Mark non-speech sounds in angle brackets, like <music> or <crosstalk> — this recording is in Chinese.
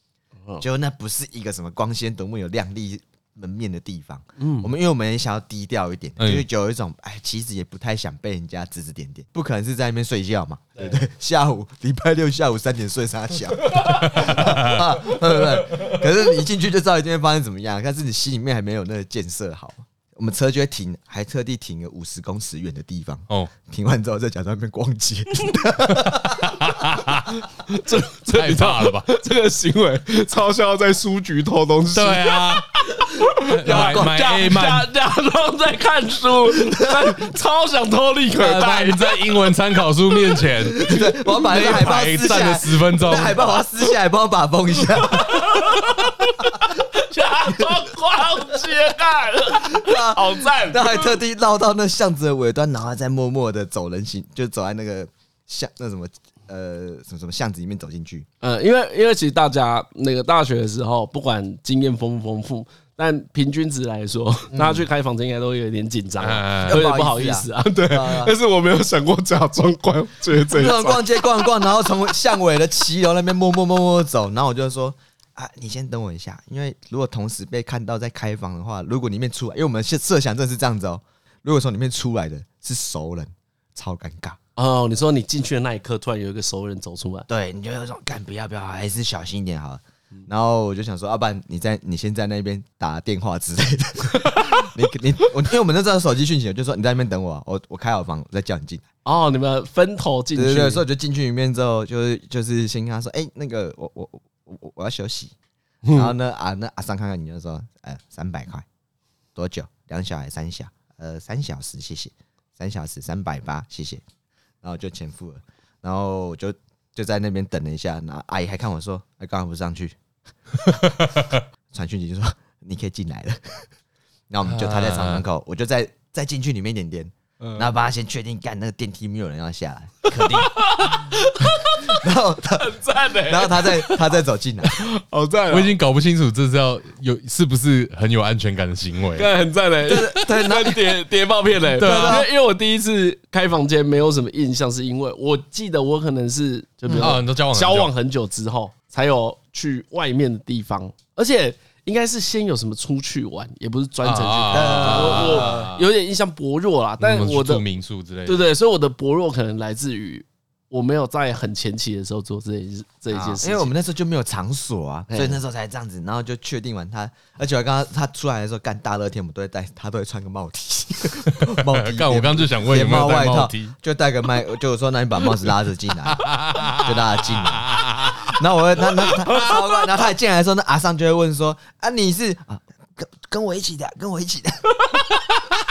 就那不是一个什么光鲜夺目有亮丽门面的地方。嗯，我们因为我们也想要低调一点，就嗯是有一种哎，其实也不太想被人家指指点点，不可能是在那边睡觉嘛，对不对？ <laughs> 下午礼拜六下午三点睡啥 <laughs> 小？啊对不对？可是你一进去就知道一定会发生怎么样，但是你心里面还没有那个建设好。我们车就会停，还特地停个五十公尺远的地方，哦，停完之后再假装在那边逛 <laughs> 街。这这太怕 <laughs> 了吧？ <laughs> 这个行为超像在书局偷东西，哎对 <laughs> 啊，买买假 A 假漫，假装在看书，但超想偷立可带摆。在英文参考书面前，对，我要把那个海报那一排撕下站来，了10分钟那海报我要撕下来，帮我把风一下。假装逛街 <laughs> 看，好赞！然后还特地绕到那巷子的尾端，然后再默默的走人行，就走在那个巷那什么呃什么什么巷子里面走进去。呃，因为因为其实大家那个大学的时候，不管经验丰不丰富，但平均值来说，嗯 <laughs> 大家去开房间应该都会有点紧张啊，嗯有点不好意思啊。对啊 <laughs> 但是我没有想过假装逛 <laughs> 街这一逛逛街逛逛，然后从巷尾的骑楼那边默默默默走，然后我就说。啊，你先等我一下，因为如果同时被看到在开房的话，如果里面出来，因为我们设设想正是这样子哦。如果从里面出来的是熟人，超尴尬。哦，你说你进去的那一刻，突然有一个熟人走出来，对，你就有种干不要不要，还是小心一点好了。然后我就想说，要、不然你在你先在那边打电话之类的。 <laughs> 你你我，因为我们那时候有手机讯息，我就说你在那边等我啊、我我开好房，我再叫你进来。哦，你们分头进去，对对对，所以我就进去里面之后，就是就是先跟他说，哎、那个我我我我我要休息。嗯然后呢啊，那阿三看看你就说，呃，三百块，多久？两小还三小？呃，三小时，谢谢。三小时三百八，谢谢。然后就钱付了，然后我就就在那边等了一下，然后阿姨还看我说，哎，刚刚不是上去， <laughs> 传讯息就说你可以进来了。 <laughs> 那我们就他在厂门口，我就再再进去里面一点点，嗯然后把他先确定，干那个电梯没有人要下来，肯定。然后他，很赞的， <laughs> 然后他再他再走进来，好赞啊我已经搞不清楚这是要有是不是很有安全感的行为。对，很赞欸嘞，对那 <laughs> 谍谍报片嘞，对啊因为因为我第一次开房间没有什么印象，是因为我记得我可能是就比如啊，说你都交往很久交往很久之后才有去外面的地方，而且应该是先有什么出去玩，也不是啊专程去。我我有点印象薄弱啦，但我啊嗯们去我的住民宿之类对的，对，所以我的薄弱可能来自于我没有在很前期的时候做这一件这一件事啊情，因为我们那时候就没有场所啊，嘿所以那时候才这样子，然后就确定完他，而且我刚刚他出来的时候，干大热天，我们都会带，他都会穿个帽 T，帽 T，呃干我刚刚就想问连有没帽有外戴帽套 T，就戴个麦，就说那你把帽子拉着进来，就拉他进来。然后我那那他超怪，然后他一进来的时候，那阿尚就会问说啊你是啊跟跟我一起的，跟我一起的，